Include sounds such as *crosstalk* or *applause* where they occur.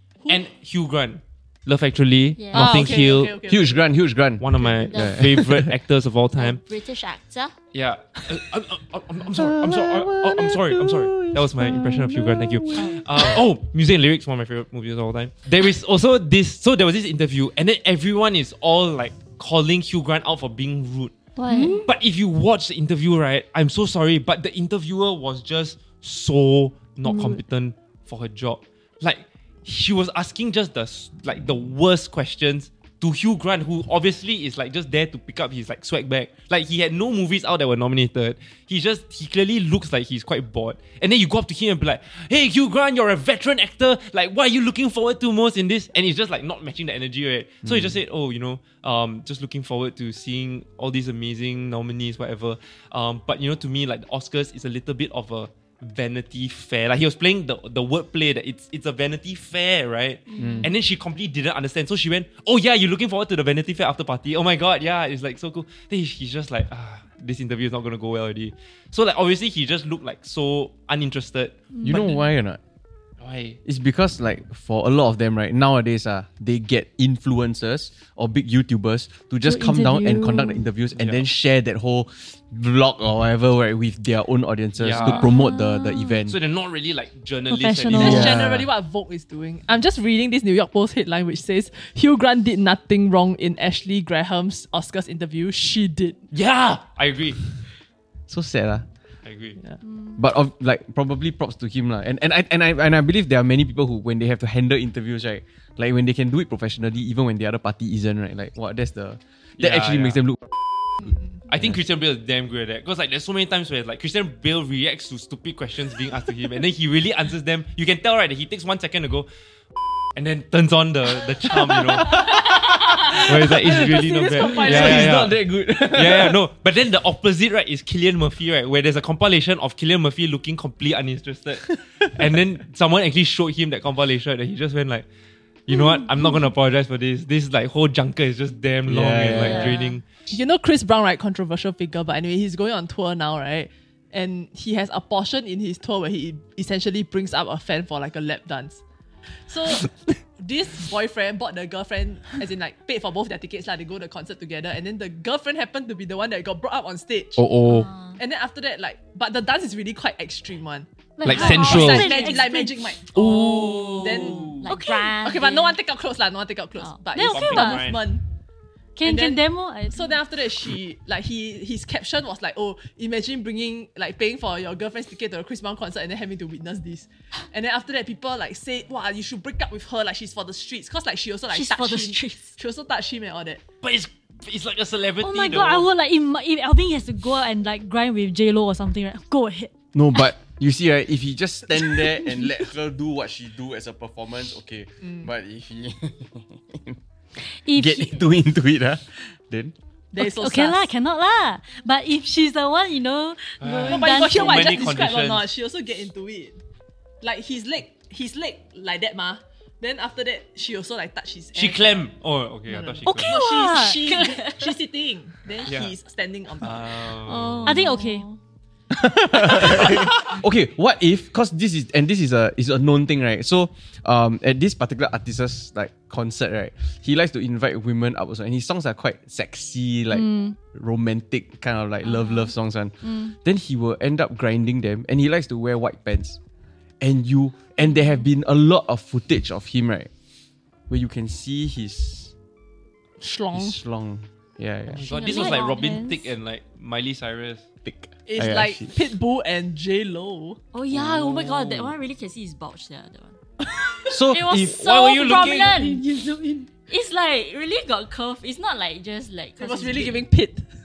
And Hugh Grant. Love Actually, Yeah. Nothing Oh, okay, Hill, okay, okay, okay. Huge grand, huge grand. one of my Yeah. favorite actors of all time. British actor. Yeah. Uh, I'm, I'm- I'm, I'm sorry. I'm sorry. Uh, I'm, I'm sorry. I'm sorry. That was my impression of Hugh Grant. Thank you. Uh, oh, music and lyrics, one of my favorite movies of all time. There is also this. So there was this interview, and then everyone is all like calling Hugh Grant out for being rude. Why? Hmm? But if you watch the interview, right, I'm so sorry, but the interviewer was just so not competent for her job. Like she was asking just the s- like the worst questions to Hugh Grant, who obviously is like just there to pick up his like swag bag. Like he had no movies out that were nominated. He just he clearly looks like he's quite bored. And then you go up to him and be like, "Hey, Hugh Grant, you're a veteran actor. Like, what are you looking forward to most in this?" And it's just like not matching the energy, right? So he just said, "Oh, you know, um, just looking forward to seeing all these amazing nominees, whatever." Um, but you know, to me, like the Oscars is a little bit of a vanity fair. Like he was playing the the wordplay that it's it's a vanity fair, right? And then she completely didn't understand. So she went, "Oh yeah, you're looking forward to the vanity fair after party? Oh my god, yeah, it's like so cool." Then he- he's just like, ah, "This interview is not gonna go well already." So like obviously he just looked like so uninterested. You know why or not? Why? It's because like for a lot of them right nowadays, uh, they get influencers or big YouTubers to just To come down and interview. conduct the interviews and Yeah. then share that whole vlog or whatever right, with their own audiences to Yeah. promote the the event. So they're not really like journalists Professional. anymore. That's Yeah. generally what Vogue is doing. I'm just reading this New York Post headline which says Hugh Grant did nothing wrong in Ashley Graham's Oscars interview. She did. Yeah, I agree. so sad, uh. I agree. But of like probably props to him lah. And and I and I and I believe there are many people who when they have to handle interviews, right? Like when they can do it professionally, even when the other party isn't, right? Like what that's the that Yeah, actually makes yeah. them look I think Christian Bale is damn good at that. Because like there's so many times where like Christian Bale reacts to stupid questions being asked to him and then he really answers them. You can tell right that he takes one second to go and then turns on the, the charm, you *laughs* know. Where it's like it's really not bad. Yeah, so yeah, he's yeah. not that good. yeah, yeah, no. But then the opposite, right, is Killian Murphy, right? Where there's a compilation of Killian Murphy looking completely *laughs* uninterested. and then someone actually showed him that compilation and he just went like, you know what, I'm not gonna apologize for this. This like whole junker is just damn long Yeah, and yeah, like yeah. draining. You know Chris Brown, right? Controversial figure, but anyway, he's going on tour now, right? And he has a portion in his tour where he essentially brings up a fan for like a lap dance. So this boyfriend bought the girlfriend, as in like paid for both their tickets, like they go to the concert together, and then the girlfriend happened to be the one that got brought up on stage. oh. And then after that, like, but the dance is really quite extreme one. Like how- sensual. It's Sure. like, magic, like magic mic. Oh. Then Like okay, okay, but no one take out clothes lah. No one take out clothes. Oh. But Then it's okay the what? movement. Can And can then- demo? I So then after that, she like he his caption was like, "Oh, imagine bringing like paying for your girlfriend's ticket to a Chris Brown concert and then having to witness this." And then after that, people like say, "Wow, you should break up with her. Like she's for the streets, cause like she also like She's touched for the him. streets. She also touched him and all that." But it's it's like a celebrity. Oh my though. *laughs* god! I would like if, if Alvin has to go out and like grind with J Lo or something, right? Go ahead. No, but You see, right, if he just stand there and let her do what she do as a performance, okay. But if he Mm. If *laughs* get he- into into it, huh, then That is so okay lah, sus. cannot lah. But if she's the one, you know, Uh. No, but you got hear So what I just many described or conditions. not? She also get into it. Like his leg, his leg like that, ma. Then after that, she also like touch his. She ass. clam. Oh, okay. I thought she Okay clam. *laughs* No, what? she's she's she's sitting. Then Yeah. he's standing on top. Oh. I think okay. okay, what if? Cause this is and this is a is a known thing, right? So, um, at this particular artist's like concert, right, he likes to invite women up also, and his songs are quite sexy, like romantic kind of like love love songs, and then he will end up grinding them, and he likes to wear white pants, and you and there have been a lot of footage of him, right, where you can see his Schlong. his long, yeah, yeah, God, this was like Robin Thicke and like Miley Cyrus. thick. It's Yeah, like shit. Pitbull and J Lo. Oh yeah, oh my god, that one really can see his bulge there, that one. so. It was if, so why were you looking? prominent. It's like really got curve. It's not like just like It 'cause was it's really big. giving Pit.